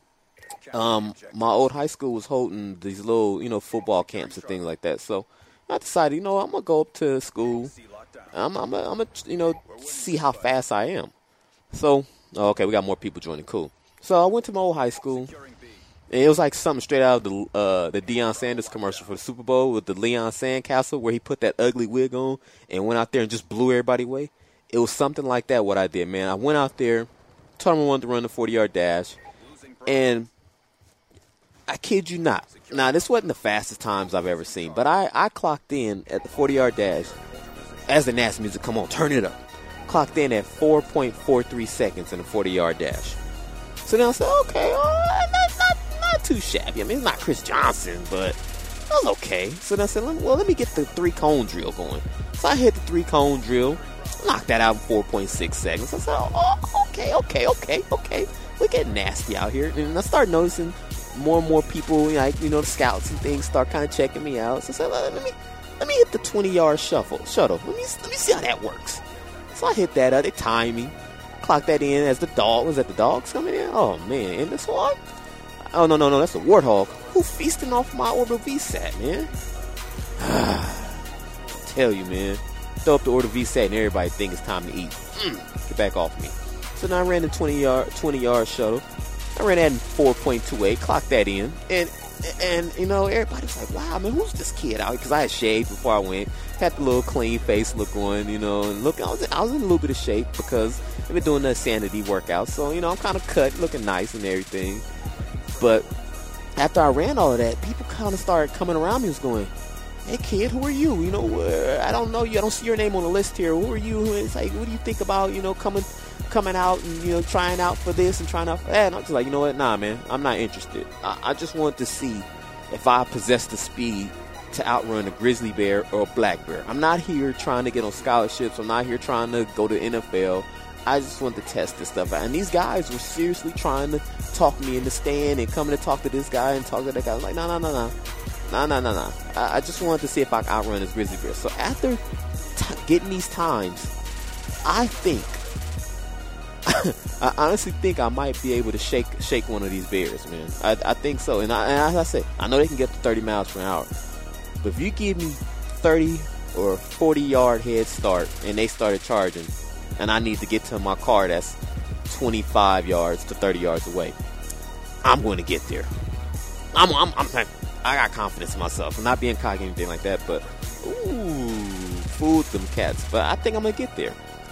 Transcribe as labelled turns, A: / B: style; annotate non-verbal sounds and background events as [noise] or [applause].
A: um, my old high school was holding these little, you know, football camps and things like that. So I decided, you know, I'm gonna go up to school. I'm, I'm, i I'm, a, you know, see how fast I am. So, oh, okay, we got more people joining. Cool. So I went to my old high school. And it was like something straight out of the uh, the Deion Sanders commercial for the Super Bowl with the Leon Sandcastle, where he put that ugly wig on and went out there and just blew everybody away. It was something like that. What I did, man, I went out there, told him I wanted to run the forty yard dash, and I kid you not. Now this wasn't the fastest times I've ever seen, but I I clocked in at the forty yard dash as the NAS music. Come on, turn it up. Clocked in at four point four three seconds in the forty yard dash. So then I said, okay, oh, that's not, not too shabby. I mean, it's not Chris Johnson, but that was okay. So then I said, let- well, let me get the three cone drill going. So I hit the three cone drill, knocked that out in 4.6 seconds. I said, oh, okay, okay, okay, okay. We're getting nasty out here. And I started noticing more and more people, like, you know, the scouts and things start kind of checking me out. So I said, let me, let me hit the 20 yard shuffle, shuttle. Let me, let me see how that works. So I hit that. Uh, they timed me. Clocked that in as the dog. Was that the dogs coming in? Oh, man. And this one? Oh, no, no, no. That's the warthog. Who feasting off my orbital VSAT, man? [sighs] Tell you, man. Throw up the order VSAT and everybody think it's time to eat. Mm, get back off me. So now I ran the 20 yard 20 yard shuttle. I ran that in 4.28. Clocked that in. And, and you know, everybody was like, wow, man, who's this kid out here? Because I had shaved before I went. Had the little clean face look on, you know, and look, I was, I was in a little bit of shape because I've been doing the sanity workout. So, you know, I'm kind of cut, looking nice and everything. But after I ran all of that, people kind of started coming around me, was going, "Hey kid, who are you? You know, uh, I don't know you. I don't see your name on the list here. Who are you? It's like, what do you think about you know coming, coming out and you know trying out for this and trying out for that? And I'm just like, you know what? Nah, man, I'm not interested. I, I just wanted to see if I possess the speed to outrun a grizzly bear or a black bear. I'm not here trying to get on scholarships. I'm not here trying to go to NFL. I just wanted to test this stuff out. And these guys were seriously trying to talk me in the stand and coming to talk to this guy and talk to that guy. I was like, no, no, no, no. No, no, no, no. I, I just wanted to see if I could outrun this grizzly bear. So after t- getting these times, I think, [laughs] I honestly think I might be able to shake shake one of these bears, man. I, I think so. And, I, and as I said, I know they can get to 30 miles per hour. But if you give me 30 or 40 yard head start and they started charging, and I need to get to my car that's 25 yards to 30 yards away, I'm going to get there. I'm, I'm, I'm, I got confidence in myself. I'm not being cocky or anything like that, but ooh, fooled them cats. But I think I'm going to get there.